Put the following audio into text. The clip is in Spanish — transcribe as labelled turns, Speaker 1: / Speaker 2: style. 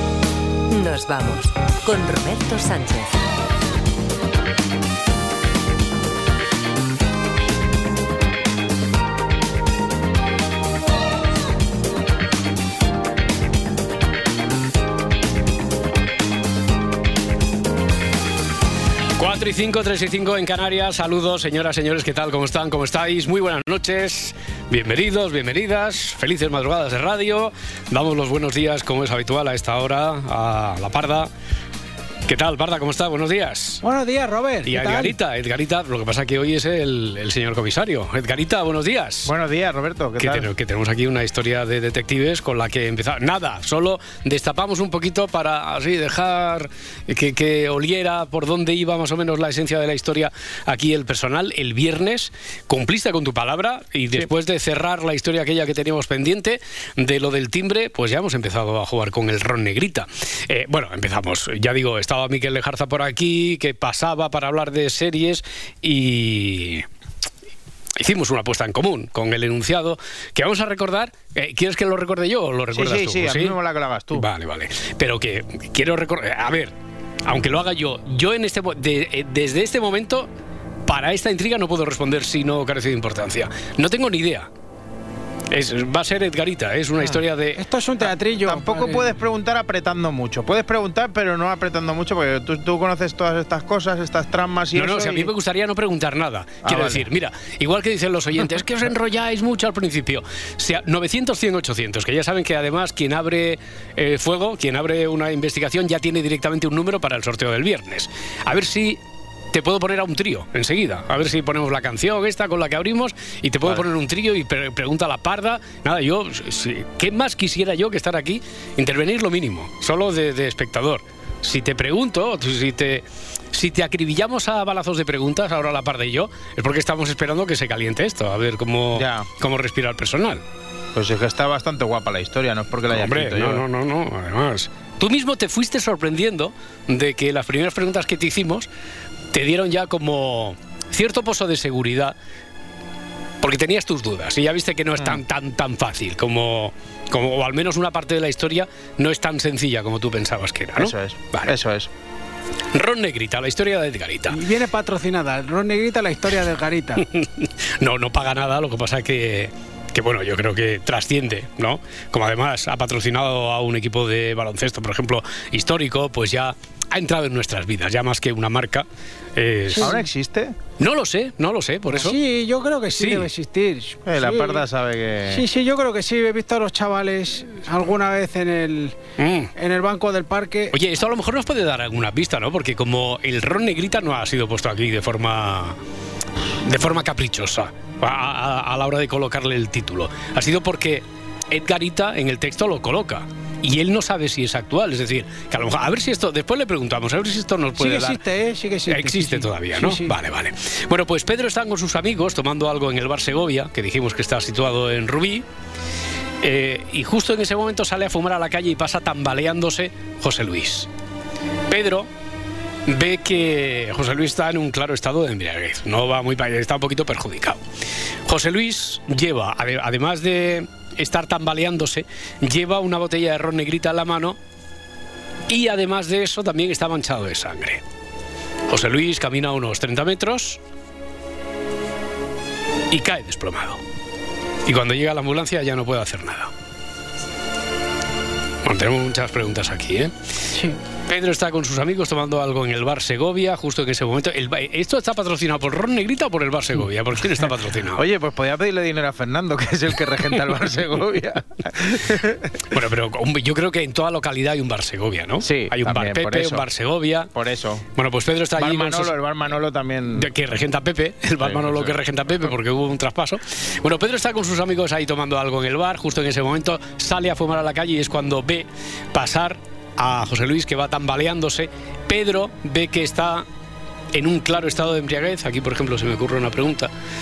Speaker 1: nos vamos con Roberto Sánchez.
Speaker 2: Cuatro y 5, 3 y 5 en Canarias. Saludos, señoras, señores, ¿qué tal? ¿Cómo están? ¿Cómo estáis? Muy buenas noches. Bienvenidos, bienvenidas. Felices madrugadas de radio. Damos los buenos días, como es habitual a esta hora, a la Parda. ¿Qué tal, Parda? ¿Cómo está? Buenos días.
Speaker 3: Buenos días, Robert.
Speaker 2: Y
Speaker 3: ¿Qué
Speaker 2: a
Speaker 3: tal?
Speaker 2: Edgarita, Edgarita, lo que pasa que hoy es el, el señor comisario. Edgarita, buenos días.
Speaker 4: Buenos días, Roberto. ¿Qué
Speaker 2: que,
Speaker 4: tal?
Speaker 2: ten- que tenemos aquí una historia de detectives con la que empezar. Nada, solo destapamos un poquito para así dejar que, que oliera por dónde iba más o menos la esencia de la historia aquí el personal. El viernes cumpliste con tu palabra y después de cerrar la historia aquella que teníamos pendiente de lo del timbre, pues ya hemos empezado a jugar con el ron negrita. Eh, bueno, empezamos. Ya digo, estaba Miquel Lejarza por aquí, que pasaba para hablar de series y... Hicimos una apuesta en común con el enunciado que vamos a recordar. Eh, ¿Quieres que lo recuerde yo o lo
Speaker 4: Sí,
Speaker 2: recuerdas
Speaker 4: sí,
Speaker 2: tú?
Speaker 4: sí, a mí me mola que lo hagas tú.
Speaker 2: Vale, vale. Pero que quiero recordar. A ver, aunque lo haga yo, yo en este mo- de- eh, desde este momento, para esta intriga no puedo responder si no carece de importancia. No tengo ni idea. Es, va a ser Edgarita, es una historia de.
Speaker 3: Esto es un teatrillo.
Speaker 4: Ah. Tampoco
Speaker 3: Eh,
Speaker 4: puedes preguntar apretando mucho. Puedes preguntar, pero no apretando mucho, porque tú, tú conoces todas estas cosas, estas tramas y
Speaker 2: No, no,
Speaker 4: eso.
Speaker 2: si a mí
Speaker 4: y-
Speaker 2: me gustaría no preguntar nada.
Speaker 4: Ah,
Speaker 2: Quiero
Speaker 4: vale.
Speaker 2: decir, mira, igual que dicen los oyentes, es que os enrolláis mucho al principio. O sea, 900, 100, 800, que ya saben que además quien abre eh, fuego, quien abre una investigación, ya tiene directamente un número para el sorteo del viernes. A ver si. Te puedo poner a un trío enseguida. A ver si ponemos la canción esta con la que abrimos y te puedo
Speaker 4: Vale.
Speaker 2: poner un trío y pre- pregunta la parda. Nada, yo, si- ¿qué más quisiera yo que estar aquí? Intervenir lo mínimo, solo de, de espectador. Si te pregunto, si te, si te acribillamos a balazos de preguntas, ahora la parda y yo, es porque estamos esperando que se caliente esto, a ver cómo,
Speaker 4: Ya.
Speaker 2: cómo respira el personal.
Speaker 4: Pues es que está bastante guapa la historia, no es porque la haya
Speaker 2: Hombre,
Speaker 4: escrito
Speaker 2: no,
Speaker 4: yo.
Speaker 2: no,
Speaker 4: ¿eh?
Speaker 2: no, no, además. Tú mismo te fuiste sorprendiendo de que las primeras preguntas que te hicimos te dieron ya como cierto pozo de seguridad porque tenías tus dudas y ya viste que
Speaker 4: Mm.
Speaker 2: no es tan tan tan fácil como como o al menos una parte de la historia no es tan sencilla como tú pensabas que era, ¿no?
Speaker 4: Eso es,
Speaker 2: Vale.
Speaker 4: eso es.
Speaker 2: Ron Negrita, la historia de Edgarita.
Speaker 3: Y viene patrocinada. Ron Negrita, la historia de Garita.
Speaker 2: No, no paga nada, lo que pasa que, que bueno, yo creo que trasciende, ¿no? Como además ha patrocinado a un equipo de baloncesto, por ejemplo, histórico, pues ya ha entrado en nuestras vidas, ya más que una marca. es-
Speaker 4: ¿Ahora existe?
Speaker 2: No lo sé, no lo sé, por eso.
Speaker 3: Ah, Sí, yo creo que sí,
Speaker 2: Sí.
Speaker 3: debe existir.
Speaker 4: Eh, La
Speaker 3: Sí.
Speaker 4: parda sabe que.
Speaker 3: Sí, sí, yo creo que sí. He visto a los chavales alguna vez en el,
Speaker 2: Mm.
Speaker 3: en el banco del parque.
Speaker 2: Oye, esto a lo mejor nos puede dar alguna pista, ¿no? Porque como el ron negrita no ha sido puesto aquí de forma de forma caprichosa a, a- a la hora de colocarle el título, ha sido porque Edgarita en el texto lo coloca y él no sabe si es actual, es decir, que a lo mejor a ver si esto después le preguntamos, a ver si esto nos
Speaker 3: sí que
Speaker 2: puede dar
Speaker 3: existe, ¿eh? Sí que existe.
Speaker 2: Existe
Speaker 3: sí, sí.
Speaker 2: todavía,
Speaker 3: Sí,
Speaker 2: ¿no?
Speaker 3: sí.
Speaker 2: Vale, vale. Bueno, pues Pedro está con sus amigos tomando algo en el Bar Segovia, que dijimos que está situado en Rubí. eh, y justo en ese momento sale a fumar a la calle y pasa tambaleándose José Luis. Pedro ve que José Luis está en un claro estado de embriaguez. No va muy para allá, está un poquito perjudicado. José Luis lleva, ade- además de estar tambaleándose, lleva una botella de ron negrita en la mano y además de eso también está manchado de sangre. José Luis camina unos 30 metros y cae desplomado. Y cuando llega la ambulancia ya no puede hacer nada. Bueno, tenemos muchas preguntas aquí, ¿eh?
Speaker 3: Sí.
Speaker 2: Pedro está con sus amigos tomando algo en el bar Segovia, justo en ese momento. El ba- ¿Esto está patrocinado por Ron Negrita o por el bar Segovia? ¿Por quién está patrocinado?
Speaker 4: Oye, pues podía pedirle dinero a Fernando, que es el que regenta el Bar Segovia.
Speaker 2: Bueno, pero hombre, yo creo que en toda localidad hay un bar Segovia, ¿no?
Speaker 4: Sí,
Speaker 2: Hay un bar
Speaker 4: también, por
Speaker 2: Pepe, un
Speaker 4: eso.
Speaker 2: bar Segovia.
Speaker 4: Por eso.
Speaker 2: Bueno, pues Pedro está
Speaker 4: Bar
Speaker 2: allí con
Speaker 4: Manolo,
Speaker 2: sus-
Speaker 4: el Bar Manolo también.
Speaker 2: de- que regenta Pepe, el Batman
Speaker 4: sí,
Speaker 2: lo
Speaker 4: sí.
Speaker 2: que regenta Pepe porque hubo un traspaso. Bueno, Pedro está con sus amigos ahí tomando algo en el bar, justo en ese momento sale a fumar a la calle y es cuando ve pasar a José Luis que va tambaleándose. Pedro ve que está en un claro estado de embriaguez. Aquí, por ejemplo, se me ocurre una pregunta